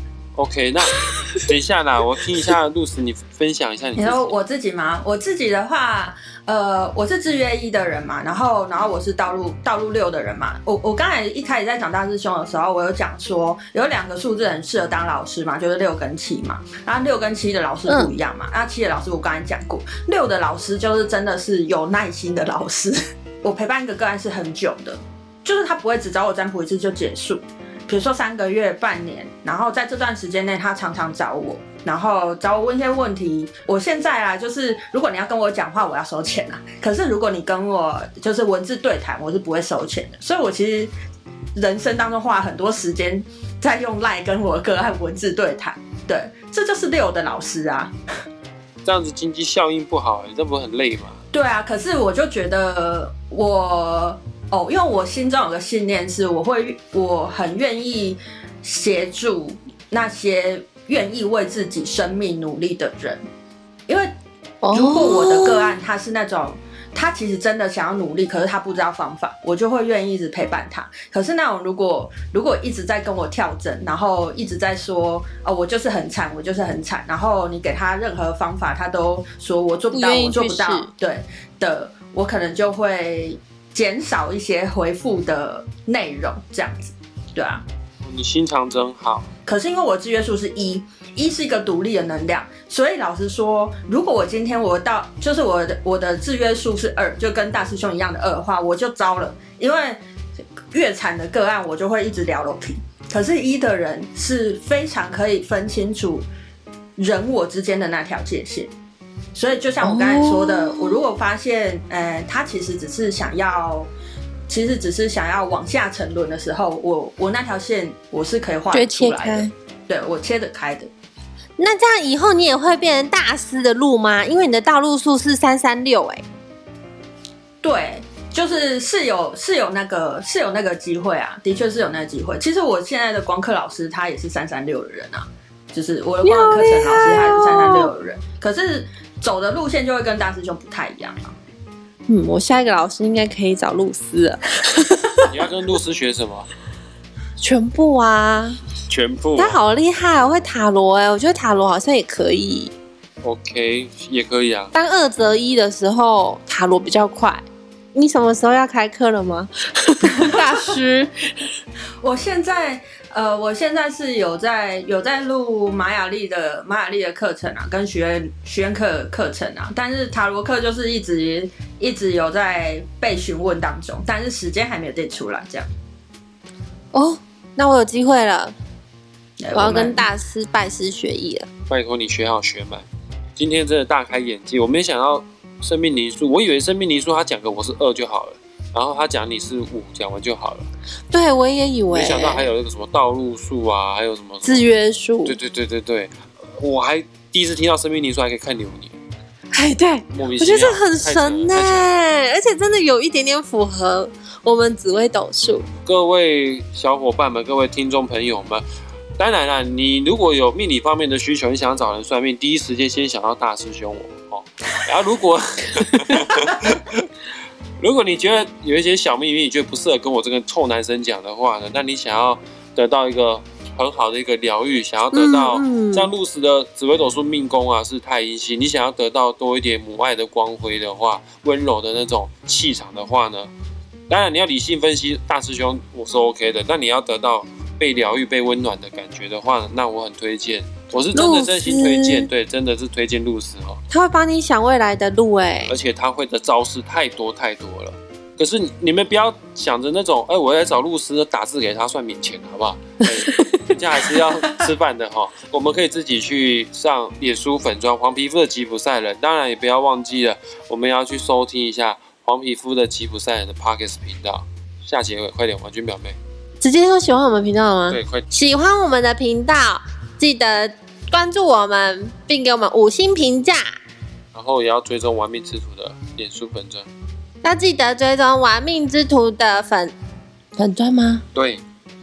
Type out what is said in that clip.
OK，那等一下啦，我听一下露丝，你分享一下你自己。你说我自己吗？我自己的话，呃，我是制约一的人嘛，然后然后我是道路道路六的人嘛。我我刚才一开始在讲大师兄的时候，我有讲说有两个数字很适合当老师嘛，就是六跟七嘛。然后六跟七的老师不一样嘛，那、七的老师我刚才讲过，六的老师就是真的是有耐心的老师。我陪伴一个个案是很久的，就是他不会只找我占卜一次就结束。比如说三个月、半年，然后在这段时间内，他常常找我，然后找我问一些问题。我现在啊，就是如果你要跟我讲话，我要收钱啊。可是如果你跟我就是文字对谈，我是不会收钱的。所以我其实人生当中花了很多时间在用赖跟我的个案文字对谈。对，这就是六的老师啊。这样子经济效应不好，你这不是很累吗？对啊，可是我就觉得我哦，因为我心中有个信念是，我会我很愿意协助那些愿意为自己生命努力的人，因为如果我的个案他是那种。他其实真的想要努力，可是他不知道方法，我就会愿意一直陪伴他。可是那种如果如果一直在跟我跳针，然后一直在说哦我就是很惨，我就是很惨，然后你给他任何方法，他都说我做不到，不我做不到，对的，我可能就会减少一些回复的内容，这样子，对啊。你心肠真好。可是因为我制约数是一，一是一个独立的能量，所以老实说，如果我今天我到就是我的我的制约数是二，就跟大师兄一样的二的话，我就糟了，因为越惨的个案我就会一直聊楼梯。可是一的人是非常可以分清楚人我之间的那条界限，所以就像我刚才说的，哦我如果发现，呃，他其实只是想要。其实只是想要往下沉沦的时候，我我那条线我是可以画出来的开。。对我切得开的。那这样以后你也会变成大师的路吗？因为你的道路数是三三六，哎，对，就是是有是有那个是有那个机会啊，的确是有那个机会。其实我现在的光课老师他也是三三六的人啊，就是我的光课课程老师他也是三三六的人，可是走的路线就会跟大师兄不太一样啊。嗯，我下一个老师应该可以找露丝了，你要跟露丝学什么？全部啊，全部。他好厉害哦，会塔罗哎，我觉得塔罗好像也可以。OK，也可以啊。当二择一的时候，塔罗比较快。你什么时候要开课了吗？大师，我现在呃，我现在是有在有在录玛雅历的玛雅历的课程啊，跟学院学院课课程啊，但是塔罗课就是一直一直有在被询问当中，但是时间还没有定出来，这样。哦，那我有机会了，我要跟大师拜师学艺了。拜托你学好学满。今天真的大开眼界，我没想到生命灵数，我以为生命灵数他讲个我是二就好了，然后他讲你是五，讲完就好了。对，我也以为，没想到还有那个什么道路数啊，还有什么什么制约数对。对对对对，我还第一次听到生命灵数还可以看流年。哎，对，我觉得很神呢，而且真的有一点点符合我们紫微斗数。各位小伙伴们，各位听众朋友们，当然啦，你如果有命理方面的需求，你想找人算命，第一时间先想到大师兄我哦。然后如果如果你觉得有一些小秘密，你觉得不适合跟我这个臭男生讲的话呢，那你想要得到一个很好的一个疗愈，想要得到像露丝的紫微斗数命宫啊是太阴星，你想要得到多一点母爱的光辉的话，温柔的那种气场的话呢，当然你要理性分析，大师兄我是 OK 的，但你要得到被疗愈、被温暖的感觉的话，那我很推荐，我是真的真心推露荐，对，真的是推荐露丝哦。他会帮你想未来的路，哎而，且他会的招式太多太多了。可是你你们不要想着那种，哎、我来找露丝打字给他算免钱，好不好？对人家还是要吃饭的哈。我们可以自己去上脸书粉砖黄皮肤的吉普赛人，当然也不要忘记了，我们要去收听一下黄皮肤的吉普赛人的 Pockets 频道。下结尾快点，王军表妹，直接说喜欢我们频道了吗？对，快喜欢我们的频道，记得关注我们，并给我们五星评价。然后也要追踪玩命之徒的脸书粉砖。要记得追踪玩命之徒的粉粉砖吗？对，